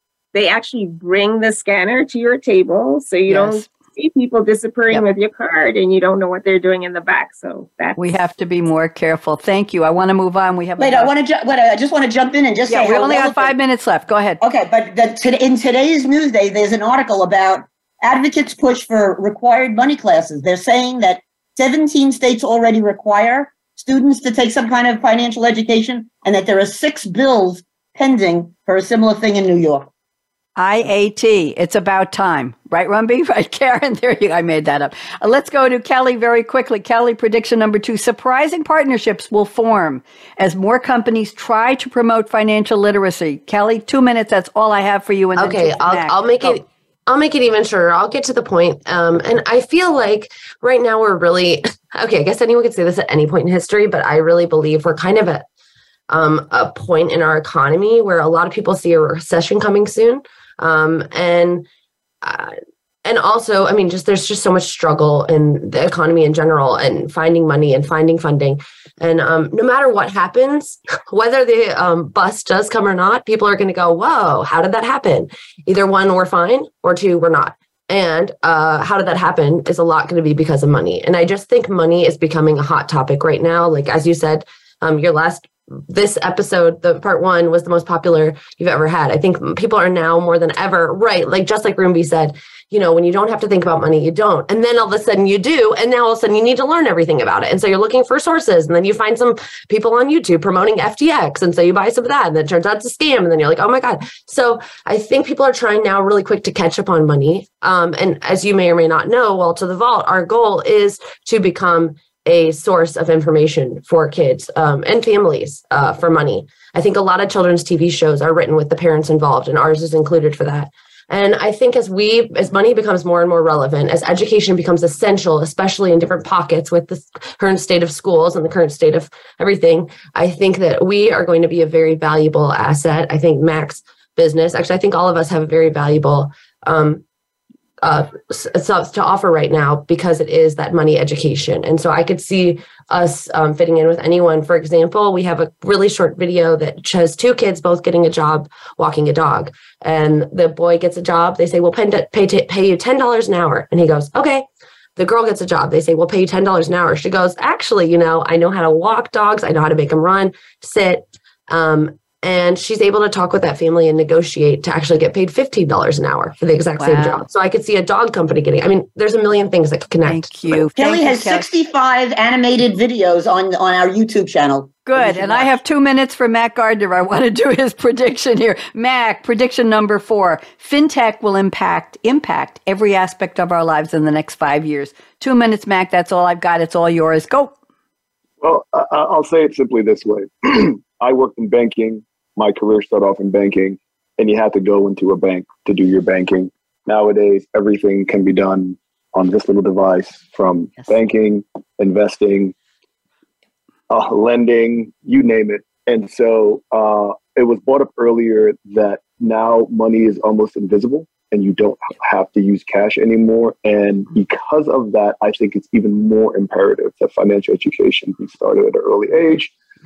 they actually bring the scanner to your table, so you yes. don't see people disappearing yep. with your card and you don't know what they're doing in the back. So that we have to be more careful. Thank you. I want to move on. We have wait. I want to. Ju- wait, I just want to jump in and just yeah, say we only have five minutes left. Go ahead. Okay, but the, to, in today's Newsday, there's an article about advocates push for required money classes. They're saying that 17 states already require students to take some kind of financial education, and that there are six bills pending for a similar thing in New York. IAT. It's about time, right, Rumbi? Right, Karen? There you. I made that up. Uh, let's go to Kelly very quickly. Kelly, prediction number two: surprising partnerships will form as more companies try to promote financial literacy. Kelly, two minutes. That's all I have for you. And okay, I'll, I'll make go. it. I'll make it even shorter. I'll get to the point. Um, and I feel like right now we're really okay. I guess anyone could say this at any point in history, but I really believe we're kind of at um, a point in our economy where a lot of people see a recession coming soon. Um, and uh, and also, I mean, just there's just so much struggle in the economy in general, and finding money and finding funding. And um, no matter what happens, whether the um, bus does come or not, people are going to go, "Whoa, how did that happen?" Either one, we're fine, or two, we're not. And uh, how did that happen is a lot going to be because of money. And I just think money is becoming a hot topic right now. Like as you said, um, your last this episode, the part one, was the most popular you've ever had. I think people are now more than ever, right? Like just like Rumbi said, you know, when you don't have to think about money, you don't. And then all of a sudden you do. And now all of a sudden you need to learn everything about it. And so you're looking for sources. And then you find some people on YouTube promoting FTX. And so you buy some of that. And then it turns out it's a scam. And then you're like, oh my God. So I think people are trying now really quick to catch up on money. Um, and as you may or may not know, Walter the Vault, our goal is to become a source of information for kids um, and families uh, for money. I think a lot of children's TV shows are written with the parents involved, and ours is included for that. And I think as we, as money becomes more and more relevant, as education becomes essential, especially in different pockets with the current state of schools and the current state of everything, I think that we are going to be a very valuable asset. I think Mac's business, actually, I think all of us have a very valuable um, uh, to offer right now because it is that money education. And so I could see us um, fitting in with anyone. For example, we have a really short video that has two kids both getting a job walking a dog. And the boy gets a job. They say, we'll pay, pay, pay you $10 an hour. And he goes, okay. The girl gets a job. They say, we'll pay you $10 an hour. She goes, actually, you know, I know how to walk dogs. I know how to make them run, sit. Um, and she's able to talk with that family and negotiate to actually get paid $15 an hour for the exact wow. same job. So I could see a dog company getting, I mean, there's a million things that could connect. Thank you. Kelly Thank has you, 65 animated videos on, on our YouTube channel. Good. And watch. I have two minutes for Mac Gardner. I want to do his prediction here. Mac, prediction number four. FinTech will impact, impact every aspect of our lives in the next five years. Two minutes, Mac. That's all I've got. It's all yours. Go. Well, I'll say it simply this way. I worked in banking my career started off in banking and you had to go into a bank to do your banking. Nowadays, everything can be done on this little device from yes. banking, investing, uh, lending, you name it. And so uh, it was brought up earlier that now money is almost invisible and you don't have to use cash anymore. And because of that, I think it's even more imperative that financial education be started at an early age